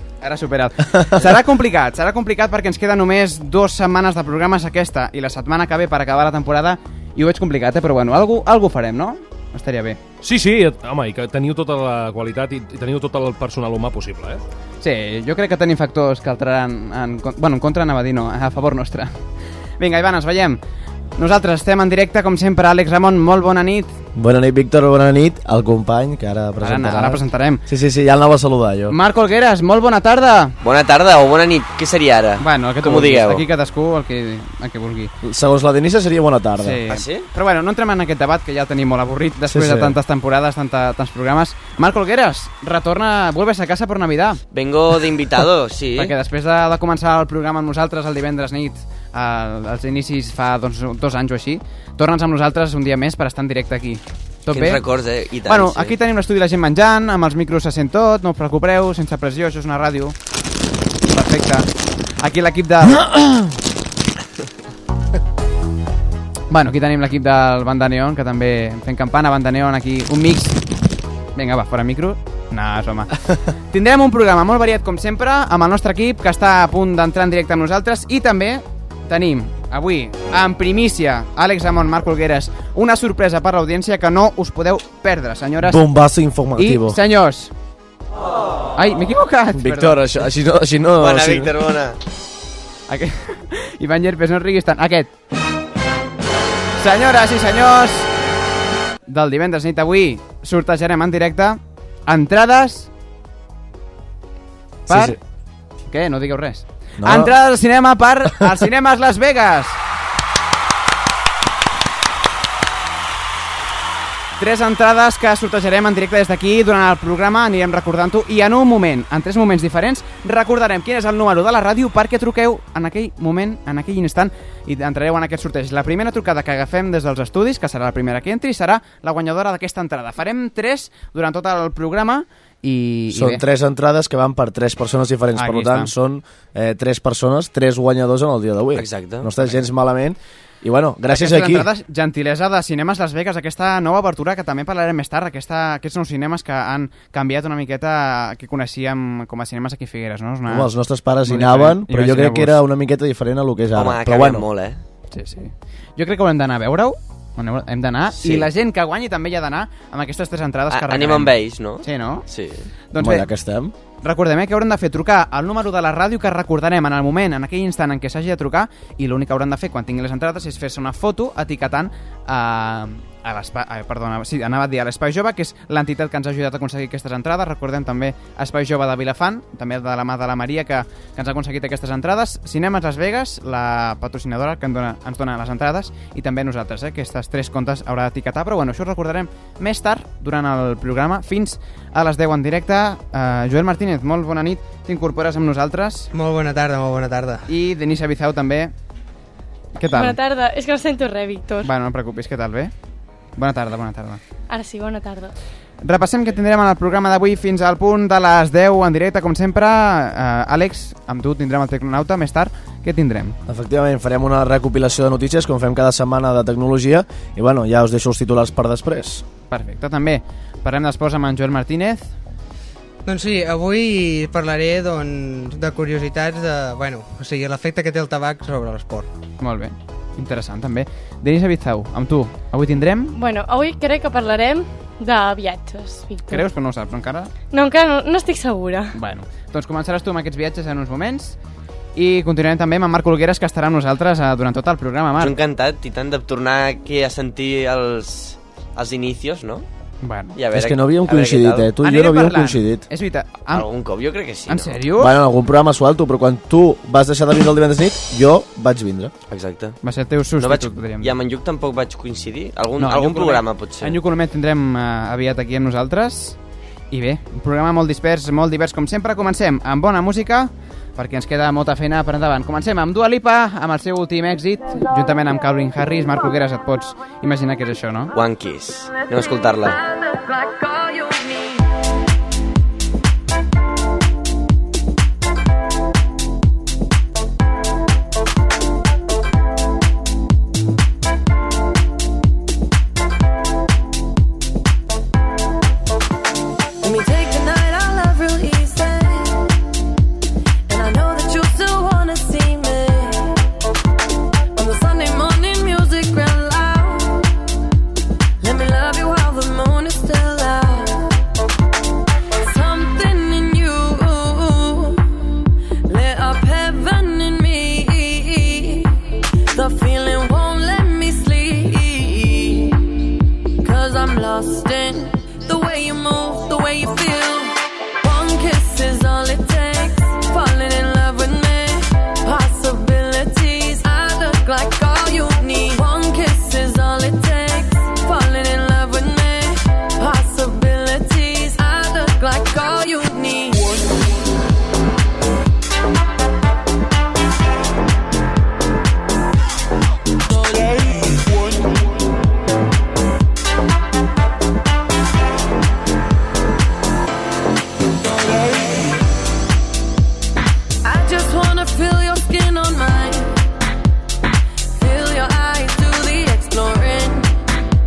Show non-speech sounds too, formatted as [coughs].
Ara superat. Serà complicat, serà complicat perquè ens queda només dues setmanes de programes aquesta i la setmana que ve per acabar la temporada i ho veig complicat, eh? però bueno, algú, algú farem, no? Estaria bé. Sí, sí, home, i que teniu tota la qualitat i i teniu tot el personal humà possible, eh? Sí, jo crec que tenim factors que alteraran... En, con- bueno, en contra anava a dir no, a favor nostre. Vinga, Ivan, ens veiem. Nosaltres estem en directe, com sempre, Àlex Ramon, molt bona nit. Bona nit, Víctor, bona nit. El company, que ara Ara, presentarà. ara presentarem. Sí, sí, sí, ja el anava a saludar, jo. Marc Olgueras, molt bona tarda. Bona tarda o bona nit, què seria ara? Bueno, el que tu Com ho vulguis. digueu? Aquí cadascú el que, el que vulgui. Segons la Denisa seria bona tarda. Ah, sí? Però bueno, no entrem en aquest debat, que ja el tenim molt avorrit després Sí, sí. de tantes temporades, tanta, tants programes. Marc Olgueras, retorna, vuelves a casa per Navidad. Vengo de [laughs] invitado, sí. Perquè després de, de començar el programa amb nosaltres el divendres nit, al- als inicis fa doncs, dos anys o així, torna'ns amb nosaltres un dia més per estar en directe aquí. Tot Quins bé? records, eh? I tant, bueno, sí. aquí tenim l'estudi de la gent menjant, amb els micros se sent tot, no us preocupeu, sense pressió, això és una ràdio. Perfecte. Aquí l'equip de... [coughs] bueno, aquí tenim l'equip del Banda Neon, que també fent campana, Banda Neon, aquí un mix. Vinga, va, fora micro. No, és home. [laughs] Tindrem un programa molt variat, com sempre, amb el nostre equip, que està a punt d'entrar en directe amb nosaltres, i també tenim avui, en primícia, Àlex Amon, Marc Olgueres, una sorpresa per l'audiència que no us podeu perdre, senyores i Bombazo informativo. senyors. Ai, m'he equivocat. Víctor, això, així no... Així no Bona, així... Víctor, bona. Aquest... [laughs] Ivan Llerpes, no riguis tant. Aquest. Senyores i senyors, del divendres nit avui sortejarem en directe entrades per... Sí, Què? No digueu res. No. No. Entrades al cinema per als cinemes Las Vegas. Tres entrades que sortejarem en directe des d'aquí durant el programa, anirem recordant-ho i en un moment, en tres moments diferents, recordarem quin és el número de la ràdio perquè truqueu en aquell moment, en aquell instant i entrareu en aquest sorteig. La primera trucada que agafem des dels estudis, que serà la primera que entri, serà la guanyadora d'aquesta entrada. Farem tres durant tot el programa i... i sí. Són bé. tres entrades que van per tres persones diferents. Aquí per tant, està. són eh, tres persones, tres guanyadors en el dia d'avui. Exacte. No està gens malament. I bueno, gràcies Aquesta aquí. entrada, gentilesa de Cinemes Las Vegas, aquesta nova obertura que també parlarem més tard, aquesta, aquests nous cinemes que han canviat una miqueta que coneixíem com a cinemes aquí a Figueres, no? És una... Home, els nostres pares hi Molt anaven, diferent. però jo crec que Imagineu-vos. era una miqueta diferent a lo que és ara. Home, ha però canviat bueno, molt, eh? Sí, sí. Jo crec que haurem d'anar a veure-ho, on heu- hem d'anar, Sí. i la gent que guanyi també hi ha d'anar amb aquestes tres entrades que A- Anem amb ells, no? Sí, no? Sí. Doncs home, bé, ja que estem. recordem eh, que hauran de fer trucar al número de la ràdio que recordarem en el moment, en aquell instant en què s'hagi de trucar, i l'únic que hauran de fer quan tinguin les entrades és fer-se una foto etiquetant a... A l'espai, eh, perdona, sí, anava a dir a l'Espai Jove, que és l'entitat que ens ha ajudat a aconseguir aquestes entrades. Recordem també Espai Jove de Vilafant, també de la mà de la Maria, que, que ens ha aconseguit aquestes entrades. Cinemes Las Vegas, la patrocinadora que en dona, ens dona les entrades, i també nosaltres, eh, aquestes tres comptes haurà d'etiquetar. Però bueno, això ho recordarem més tard durant el programa, fins a les 10 en directe. Eh, Joel Martínez, molt bona nit, t'incorpores amb nosaltres. Molt bona tarda, molt bona tarda. I Denisa Bizau també. Què tal? Bona tarda. És que no sento res, Víctor. Bueno, no et preocupis, què tal, bé? Bona tarda, bona tarda. Ara sí, bona tarda. Repassem que tindrem en el programa d'avui fins al punt de les 10 en directe, com sempre. Eh, Àlex, amb tu tindrem el Tecnonauta més tard. Què tindrem? Efectivament, farem una recopilació de notícies com fem cada setmana de tecnologia i bueno, ja us deixo els titulars per després. Perfecte, també. Parlem d'esports amb en Joel Martínez. Doncs sí, avui parlaré doncs, de curiositats de, bueno, o sigui, l'efecte que té el tabac sobre l'esport. Molt bé. Interessant, també. Denisa Bizau, amb tu. Avui tindrem... Bueno, avui crec que parlarem de viatges, Víctor. Creus, però no ho saps encara? No, encara no, no estic segura. Bueno, doncs començaràs tu amb aquests viatges en uns moments i continuarem també amb en Marc Olgueres, que estarà amb nosaltres eh, durant tot el programa, Jo Marc. encantat i tant de tornar aquí a sentir els, els inicios, no? Bueno. I a És veure, que no havíem a veure què coincidit, tal. eh? Tu i jo Anirem no havíem parlant. coincidit. És veritat. Am... Algun cop jo crec que sí, En no? sèrio? Bueno, en algun programa suelto, però quan tu vas deixar de vindre el divendres nit, jo vaig vindre. Exacte. Va ser el teu substitut, No vaig, podríem I dir. amb en Lluc tampoc vaig coincidir. Algun, No, en algun Lluc Colomer- programa, potser. En Lluc Colomer tindrem eh, aviat aquí amb nosaltres. I bé, un programa molt dispers, molt divers com sempre. Comencem amb bona música. perquè ens queda molta feina per endavant. Comencem amb Dua Lipa, amb el seu últim èxit, juntament amb Calvin Harris, Marc Brugueras, et pots imaginar què és això, no? One Kiss. Anem a escoltar-la. Like all you need. Let me take the night, I love real easy. And I know that you still wanna see me. On the Sunday morning, music real loud. Let me love you while the moon is still out. Something in you lit up heaven in me. The feeling won't let me sleep. Cause I'm lost in the way you move, the way you feel. One kiss is all it takes. Falling in love with me. Possibilities, I look like all you need. One kiss is all it takes. Falling in love with me. Possibilities, I look like all you need. I just wanna feel your skin on mine. Feel your eyes do the exploring.